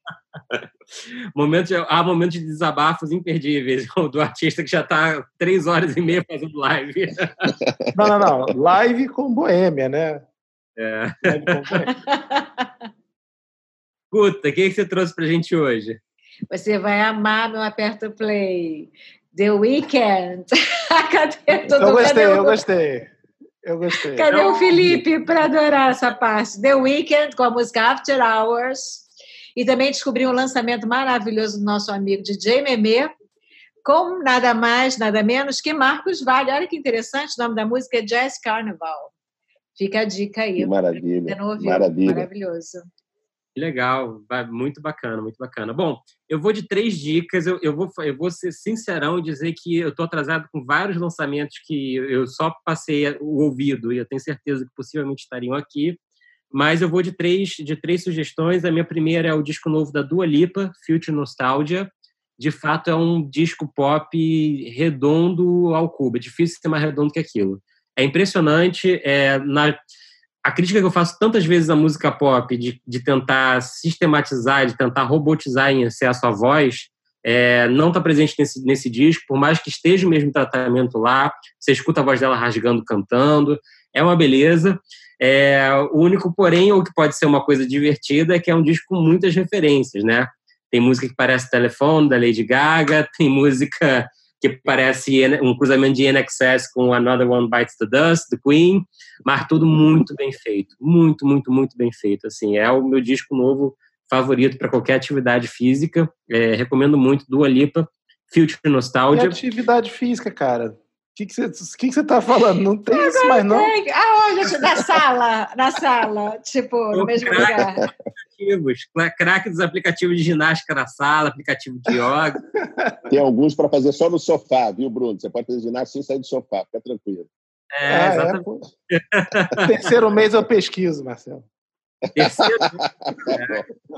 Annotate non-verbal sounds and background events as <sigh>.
<laughs> Momento há momentos de desabafos imperdíveis <laughs> do artista que já está três horas e meia fazendo live. Não, não, não. Live com boêmia, né? É. Guta, o que, que você trouxe pra gente hoje? Você vai amar meu aperto play. The Weeknd. <laughs> Cadê todo Eu gostei, cadê eu gostei. Eu gostei. Cadê o Felipe para adorar essa parte? The Weeknd com a música After Hours. E também descobri um lançamento maravilhoso do nosso amigo DJ Memê, com nada mais, nada menos que Marcos Vale. Olha que interessante, o nome da música é Jazz Carnival. Fica a dica aí. Que maravilha. Ouviu? Maravilha. Maravilhoso. Legal, muito bacana, muito bacana. Bom, eu vou de três dicas. Eu, eu, vou, eu vou ser sincerão e dizer que eu estou atrasado com vários lançamentos que eu só passei o ouvido e eu tenho certeza que possivelmente estariam aqui. Mas eu vou de três, de três sugestões. A minha primeira é o disco novo da Dua Lipa, Future Nostalgia. De fato, é um disco pop redondo ao cubo. É difícil ser mais redondo que aquilo. É impressionante. É, na, a crítica que eu faço tantas vezes à música pop, de, de tentar sistematizar, de tentar robotizar em excesso a voz, é, não está presente nesse, nesse disco, por mais que esteja o mesmo tratamento lá, você escuta a voz dela rasgando, cantando, é uma beleza. É, o único, porém, ou que pode ser uma coisa divertida, é que é um disco com muitas referências, né? Tem música que parece Telefone, da Lady Gaga, <laughs> tem música que parece um cruzamento de NXS com Another One Bites the Dust, do Queen, mas tudo muito bem feito, muito, muito, muito bem feito. Assim, é o meu disco novo favorito para qualquer atividade física. É, recomendo muito Dua Lipa, Future E Nostalgia. atividade física, cara. O que, você, que, que tá falando? Não tem isso mais, não? Tem- Aonde? Na sala, na sala, tipo, no mesmo lugar. Aplicativos, cra- craque dos aplicativos de ginástica na sala, aplicativo de yoga. <laughs> Tem alguns para fazer só no sofá, viu, Bruno? Você pode fazer ginástica sem sair do sofá, fica tranquilo. É, Ah, é, exatamente. pô. Terceiro mês eu pesquiso, Marcelo. Terceiro,